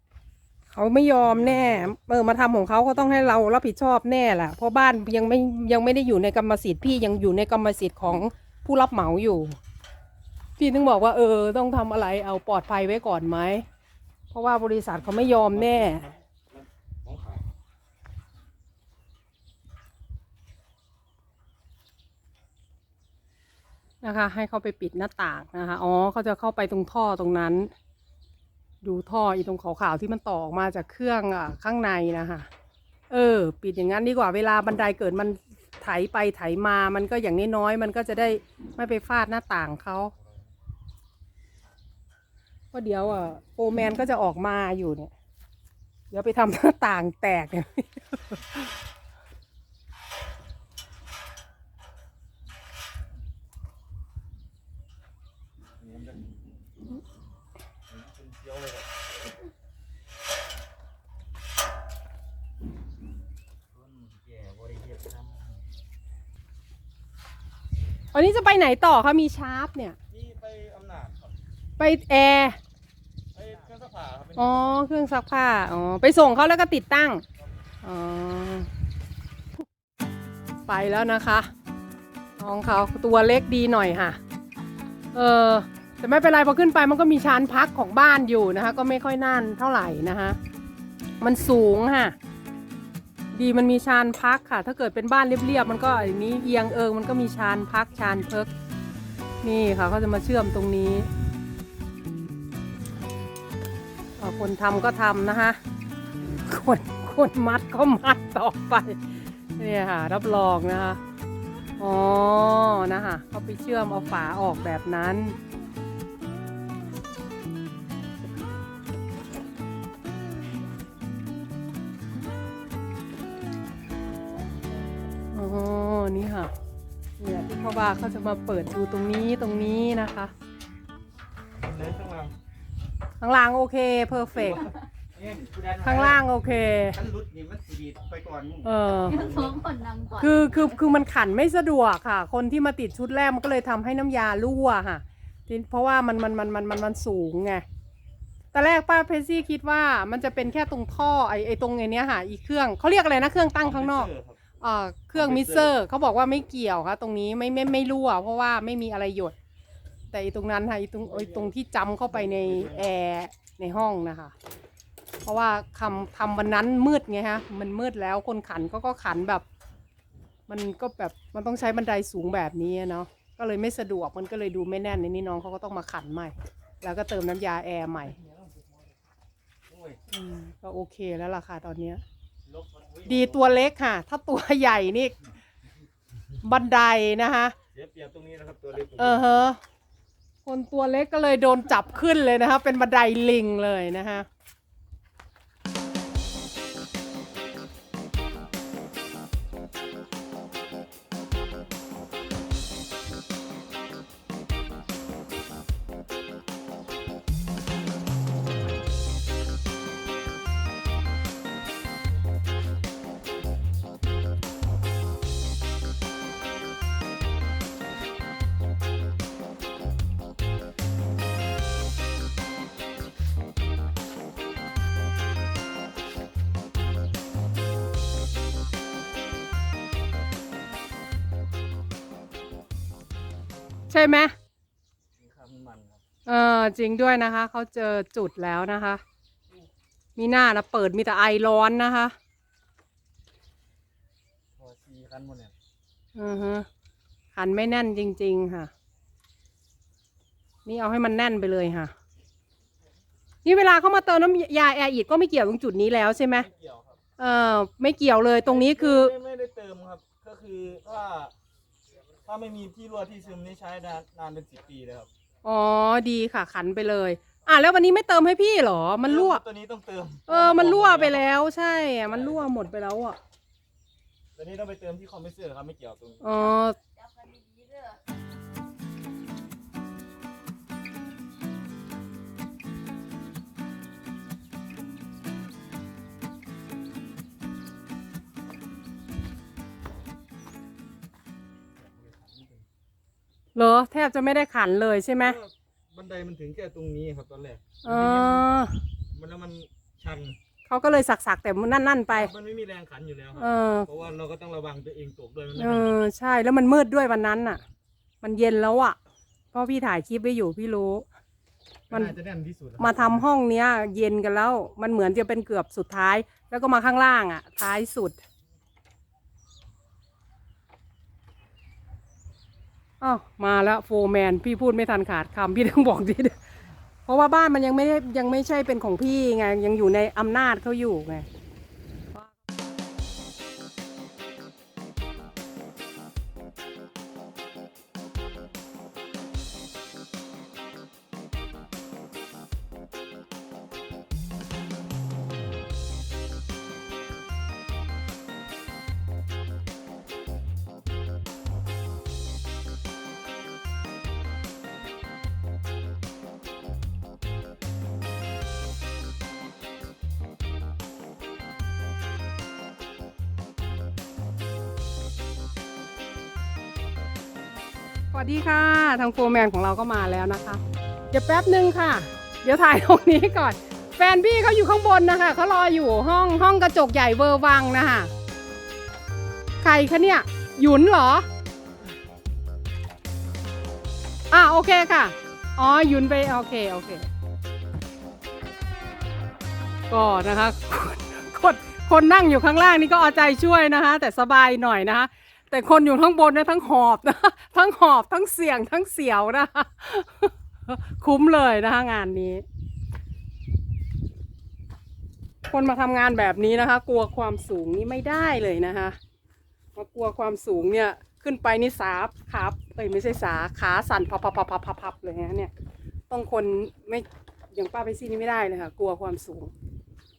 เขาไม่ยอมแน่ เออมาทำของเขาก็ต้องให้เรารับผิดชอบแน่แหละเพราะบ้านยังไม่ยังไม่ได้อยู่ในกรรมสิทธิ์พี่ยังอยู่ในกรรมสิทธิ์ของผู้รับเหมาอยู่ พี่ถึงบอกว่าเออ ต้องทำอะไรเอาปลอดภัยไว้ก่อนไหมเพราะว่าบริษัทเขาไม่ยอมแน่นะคะ ให้เขาไปปิดหน้าต่างนะคะ อ๋อเขาจะเข้าไปตรงท่อตรงนั้น ดูท่ออีตรงขาวๆที่มันต่อออกมาจากเครื่องอะข้างในนะคะเออ ปิดอย่างนั้นดีกว่าเวลาบันไดเกิดมันไถไปไถมามันก็อย่างน้อยๆมันก็จะได้ไม่ไปฟาดหน้าต่างเขาเพราะเดี๋ยวอะโฟแมนก็จะออกมาอยู่เนี่ย เดี๋ยวไปทำหน้าต่างแตกเนี่ย วั นนี้จะไปไหนต่อคะมีชาร์ปเนี่ย นี่ไปอำนาจครับไปแอร์ไปเครื่องซักผ้าครับเป็นอ๋อเครื่องซักผ้าอ๋อไปส่งเขาแล้วก็ติดตั้งอ๋อไปแล้วนะคะน้องเขาตัวเล็กดีหน่อยค่ะ เออแต่ไม่เป็นไรพอขึ้นไปมันก็มีชานพักของบ้านอยู่นะคะ ก็ไม่ค่อยนั่นเท่าไหร่นะคะ มันสูงค่ะ ดีมันมีชานพักค่ะ ถ้าเกิดเป็นบ้านเรียบๆมันก็อันนี้เอียงเอิงมันก็มีชานพักชานเพิกนี่ค่ะเขาจะมาเชื่อมตรงนี้คนทำก็ทำนะคะคนคนมัดก็มัดต่อไปเนี่ยค่ะ รับรองนะคะอ๋อนะคะเขาไปเชื่อมเอาฝาออกแบบนั้น เนี่ยที่เขาว่าเขาจะมาเปิดดูตรงนี้ตรงนี้นะคะ เลยข้างล่างข้างล่างโอเคเพอร์เฟกเนี่ยผู้ใดข้างล่างโอเค ขั้นรุดนี่มันสีดีดไปก่อนมึงเออสองคนนั่งก่อนคือคือคือมันขันไม่สะดวกค่ะ คนที่มาติดชุดแรกมันก็เลยทำให้น้ำยารั่วค่ะทีเพราะว่ามันมันมันมันมันมันสูงไงแต่แรกป้าเพซซี่คิดว่ามันจะเป็นแค่ตรงท่อไอไอตรงไอเนี้ยค่ะ อีเครื่องเขาเรียกอะไรนะเครื่องตั้งข้างนอกครับเอ่อเครื่องมิเซอร์เขาบอกว่าไม่เกี่ยวค่ะตรงนี้ไม่ไม่ไม่รั่วเพราะว่าไม่มีอะไรหยด แต่อีตรงนั้นค่ะอีตรงไอตรงที่จำเข้าไปในแอร์ในห้องนะคะ เพราะว่าคำทำวันนั้นมืดไงฮะมันมืดแล้วคนขันก็ก็ขันแบบ มันก็แบบมันต้องใช้บันไดสูงแบบนี้อะเนาะก็เลยไม่สะดวกมันก็เลยดูไม่แน่นในนี้น้องเขาก็ต้องมาขันใหม่ แล้วก็เติมน้ำยาแอร์ใหม่ โอ้ยอืมก็โอเคแล้วล่ะค่ะตอนเนี้ย ลบมันอุ๊ย ดีตัวเล็กค่ะ ถ้าตัวใหญ่นี่ บันไดนะคะเสียเปรียบตรงนี้นะครับตัวเล็กเออฮะคนตัวเล็กก็เลยโดนจับขึ้นเลยนะคะ เป็นบันไดลิงเลยนะคะ ใช่ไหมครับมันครับเออจริงด้วยนะคะเขาเจอจุดแล้วนะคะ มีหน้านะเปิดมีแต่ไอร้อนนะคะพอซีคันหมดเนี่ยอือฮะขันไม่แน่นจริง ๆ ค่ะ นี่เอาให้มันแน่นไปเลยค่ะ นี่เวลาเขามาเติมน้ำยาแอร์อีดก็ไม่เกี่ยวตรงจุดนี้แล้วใช่ไหมไม่เกี่ยวครับ เออไม่เกี่ยวเลยตรงนี้คือ ไม่ไม่ได้เติมครับ ก็คือถ้า ถ้าไม่มีที่รั่วที่ซึมนี่ใช้นานนานเป็นสิบปีเลยครับอ๋อดีค่ะ ขันไปเลย อะแล้ววันนี้ไม่เติมให้พี่เหรอ มันรั่ว ตัวนี้ต้องเติมเออ มันรั่วไปแล้วใช่อะมันรั่วหมดไปแล้วอะตัวนี้ต้องไปเติมที่คอมเพรสเซอร์ครับไม่เกี่ยวตรงนี้ อ๋อ จับกันดีๆเด้อ เหรอแทบจะไม่ได้ขันเลยใช่ไหมก็บันไดมันถึงแค่ตรงนี้ครับตอนแรกเออมันแล้วมันชันเขาก็เลยสักๆแต่มันนั่นๆไป มันไม่มีแรงขันอยู่แล้วครัเออเพราะว่าเราก็ต้องระวังตัวเองตกด้วยมันเออใช่แล้วมันมืดด้วยวันนั้นน่ะ มันเย็นแล้วอะเพราะพี่ถ่ายคลิปไว้อยู่พี่รู้ มัมันนน่าจะแน่นที่สุดแล้วมาทำห้องเนี้ย เย็นกันแล้ว มันเหมือนจะเป็นเกือบสุดท้าย แล้วก็มาข้างล่างอะ ท้ายสุด อ้าวมาแล้วโฟร์แมนพี่พูดไม่ทันขาดคำพี่ต้องบอกทีเดียวเพราะว่าบ้านมันยังไม่ได้ยังไม่ใช่เป็นของพี่ไงยังอยู่ในอำนาจเขาอยู่ไง สวัสดีค่ะ ทางโฟร์แมนของเราก็มาแล้วนะคะ เดี๋ยวแป๊บหนึ่งค่ะ เดี๋ยวถ่ายตรงนี้ก่อน แฟนพี่เขาอยู่ข้างบนนะคะเขารออยู่ห้องห้องกระจกใหญ่เวอร์วังนะคะใครคะเนี่ย หยุนเหรออ่าโอเคค่ะ อ๋อหยุนไปโอเคโอเค ก็นะคะคนคนนั่งอยู่ข้างล่างนี่ก็เอาใจช่วยนะคะ แต่สบายหน่อยนะคะ แต่คนอยู่ข้างบนเนี่ยทั้งหอบนะทั้งหอบทั้งเสี่ยงทั้งเสียวนะคุ้มเลยนะคะงานนี้ คนมาทำงานแบบนี้นะคะ กลัวความสูงนี่ไม่ได้เลยนะคะมากลัวความสูงเนี่ย ขึ้นไปนี่สาขาเอ้ยไม่ใช่สาขาสั่นพับพับพับพับพับเลยนะเนี่ย ต้องคนไม่อย่างป้าไปซี่นี่ไม่ได้เลยค่ะ กลัวความสูง